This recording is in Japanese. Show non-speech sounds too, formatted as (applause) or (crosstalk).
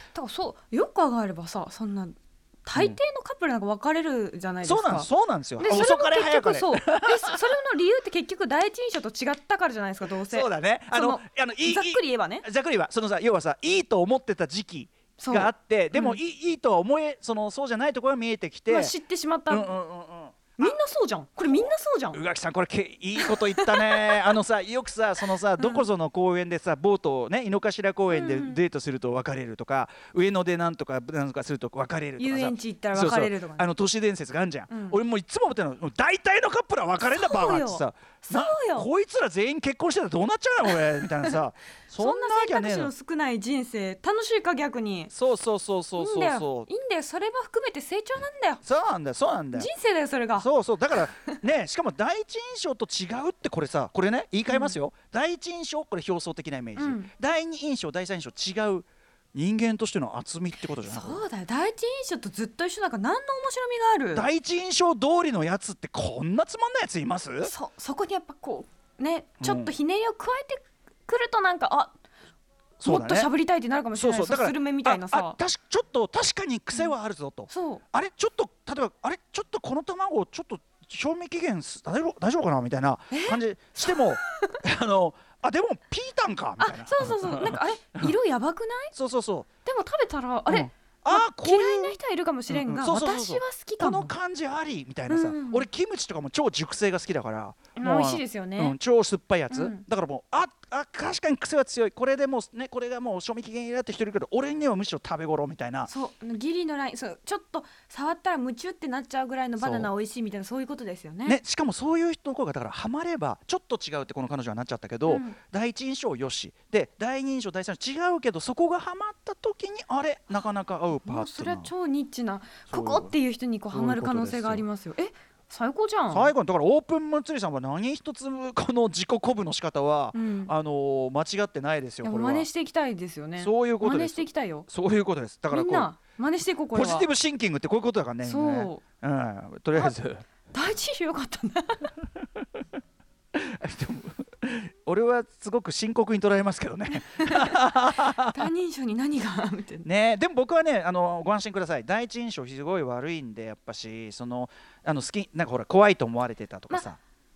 だからそうよく考えればさそんな大抵のカップルなんか別れるじゃないですか、そうなんですそうなんですよ。であそれ遅もかれ結早か局れそうで (laughs) そそれの理由って結局第一印象と違ったからじゃないですかどうせそうだね。あのそのあのいいざっくり言えばね (laughs) いいざっくりはそのさ要はさいいと思ってた時期そうがあってでもうんいい,、いいとは思えそのそうじゃないところが見えてきて。まあ、知ってしまった、うんうんうんうん。みんなそうじゃんこれみんなそうじゃん宇垣さんこれけいいこと言っ (laughs) たねあのさよくさそのさどこぞの公園でさボートをね井の頭公園でうんうんデートすると別れるとか、上野でなんとかなんとかすると別れるとかさ遊園地行ったら別れるとかねそうそうあの都市伝説があるじゃん、うん俺もういつも思ってるのもう大体のカップルは別れんだそうバよカってさなそうよこいつら全員結婚してたらどうなっちゃうの俺みたいなさそ (laughs) そんんななわけ選は択ねえ肢のの少ない人生楽しいか逆にそうそうそうそういいんそだうよそういいんだよそれも含めて成長なんだよそうなんだよそうなんだよ人生だよそれがそうそうだから (laughs) ねしかも第一印象と違うってこれさこれね言い換えますよ、第一印象これ表層的なイメージ、うん第二印象第三印象違う人間としての厚みってことじゃなくそうだよ第一印象とずっと一緒なんか何の面白みがあ第一印象通りのやつってこんなつまんないやついまするそそこにやっぱこうねうんちょっとひねりを加えてくるとなんか、あそもうだっとね喋りたいってなるかもしそれうないそうだからスルメみたいなあさあたしちょっと確かに癖はあるぞと、そうあれちょっと例えばあれちょっとこの卵ちょっと賞味期限す大丈夫大丈夫かなみたいな感じしても (laughs) あのあでもピータンかみたいなあそうそう (laughs) そうなんかあれ色やばくないそうそうそうでも食べたらあれ、うんあーこう嫌いういな人はいるかもしれんが、うんうんそうそうそう私そうは好きこかのも感じありみたいなさ、うん俺キムチとかも超熟成が好きだからうんもうあの美味しいですよねうん、超酸っぱいやうつ、んだからもうああ確かに癖は強いこれでもうねこれがもう賞味期限入れって人いるけど俺にはむしろ食べ頃みたいなそうギリのラインそうちょっと触ったら夢中ってなっちゃうぐらいのバナナ美味しいみたいなそういうことですよねね、しかもそういう人の声がだからハマればちょっと違うってこの彼女はなっちゃったけうど、ん第一印象よしで第二印象第三印象違うけどそこがハマった時にあれなかなか合うパもうーそトれナはー超ニッチなそこうこっていう人にこうそうハいうマる可能性がありますよえ最高じゃん最後にだからオープンムツリさんは何一つこの自己鼓舞の仕方は、うんあのー間違ってないですよでこもれ真は似していきたいですよねそういうこと真で似しすていきたいよそういうことですだからみんこうな真似していこうこれポはジティブシンキングってこういうことだからねそうねうん、とりあえず第一印象よかった (laughs) なでも俺はすごく深刻に捉えますけどね第二印象に何がみたいなねでも僕はねあのご安心ください第一印象すごい悪いんでやっぱしそのあの好きなんかほら怖いと思われてたとかさ、